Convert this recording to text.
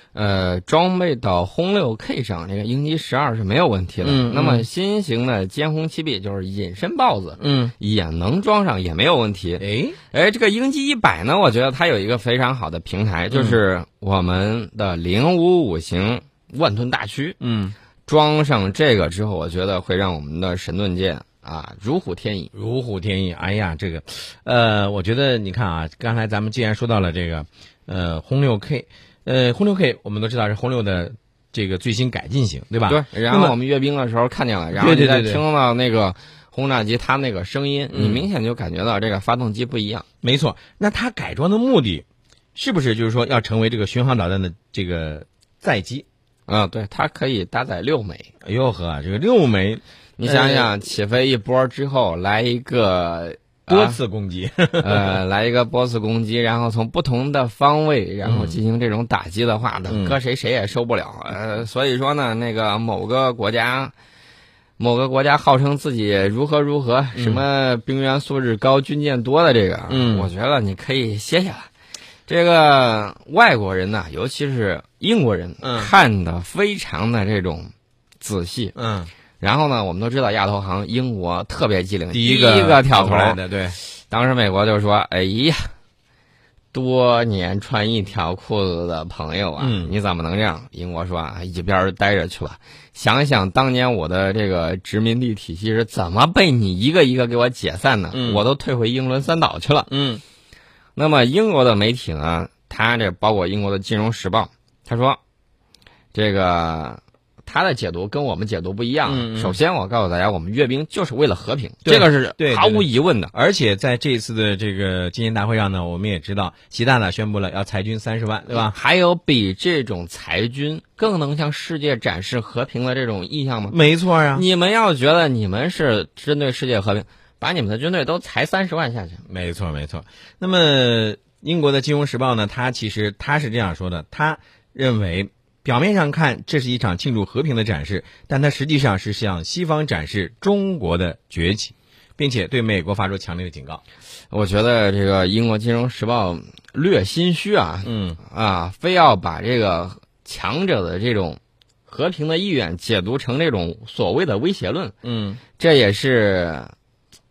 呃，装备到轰六 K 上，这个鹰击十二是没有问题的。嗯那么新型的歼轰七 B 就是隐身豹子，嗯，也能装上，也没有问题。哎，哎，这个鹰击一百呢，我觉得它有一个非常好的平台，嗯就是我们的零五五型万吨大驱，嗯，装上这个之后，我觉得会让我们的神盾舰啊如虎添翼。如虎添翼。哎呀，这个，呃，我觉得你看啊，刚才咱们既然说到了这个，呃，轰六 K，呃，轰六 K 我们都知道是轰六的这个最新改进型，对吧？对，然啊那后么我们阅兵的时候看见了，然后对对你再对对听到那个轰炸机它那个声音，嗯你明显就感觉到这个发动机不一样。没错，那它改装的目的，是不是就是说要成为这个巡航导弹的这个载机？啊、对，它可以搭载六枚。哎呦呵，这个六枚你想想，起飞一波之后，来一个多啊次攻击， 呃，来一个波斯攻击，然后从不同的方位，然后进行这种打击的话呢，嗯搁谁谁也受不了。呃，所以说呢，那个某个国家，某个国家号称自己如何如何，什么兵员素质高、军舰多的这个，嗯我觉得你可以歇歇了。这个外国人呢，尤其是英国人，嗯看的非常的这种仔细。嗯，然后呢，我们都知道亚投行英国特别机灵， 第一个跳过投来的，对，当时美国就说：“哎呀，多年穿一条裤子的朋友啊，嗯你怎么能这样？”英国说：“啊，一边儿待着去吧，想想当年我的这个殖民地体系是怎么被你一个一个给我解散的，嗯我都退回英伦三岛去了。嗯”那么英国的媒体呢，它这包括英国的《金融时报》，他说：“这个。”他的解读跟我们解读不一样。啊嗯嗯首先，我告诉大家，我们阅兵就是为了和平，对这个是对对毫无疑问的。而且在这次的这个纪念大会上呢，我们也知道，习大大宣布了要裁军三十万，对吧？还有比这种裁军更能向世界展示和平的这种意向吗？没错啊，你们要觉得你们是针对世界和平，把你们的军队都裁三十万下去。没错没错。那么英国的《金融时报》呢，它其实它是这样说的，它认为表面上看这是一场庆祝和平的展示，但它实际上是向西方展示中国的崛起，并且对美国发出强烈的警告。我觉得这个英国《金融时报》略心虚啊嗯啊，非要把这个强者的这种和平的意愿解读成这种所谓的威胁论，嗯，这也是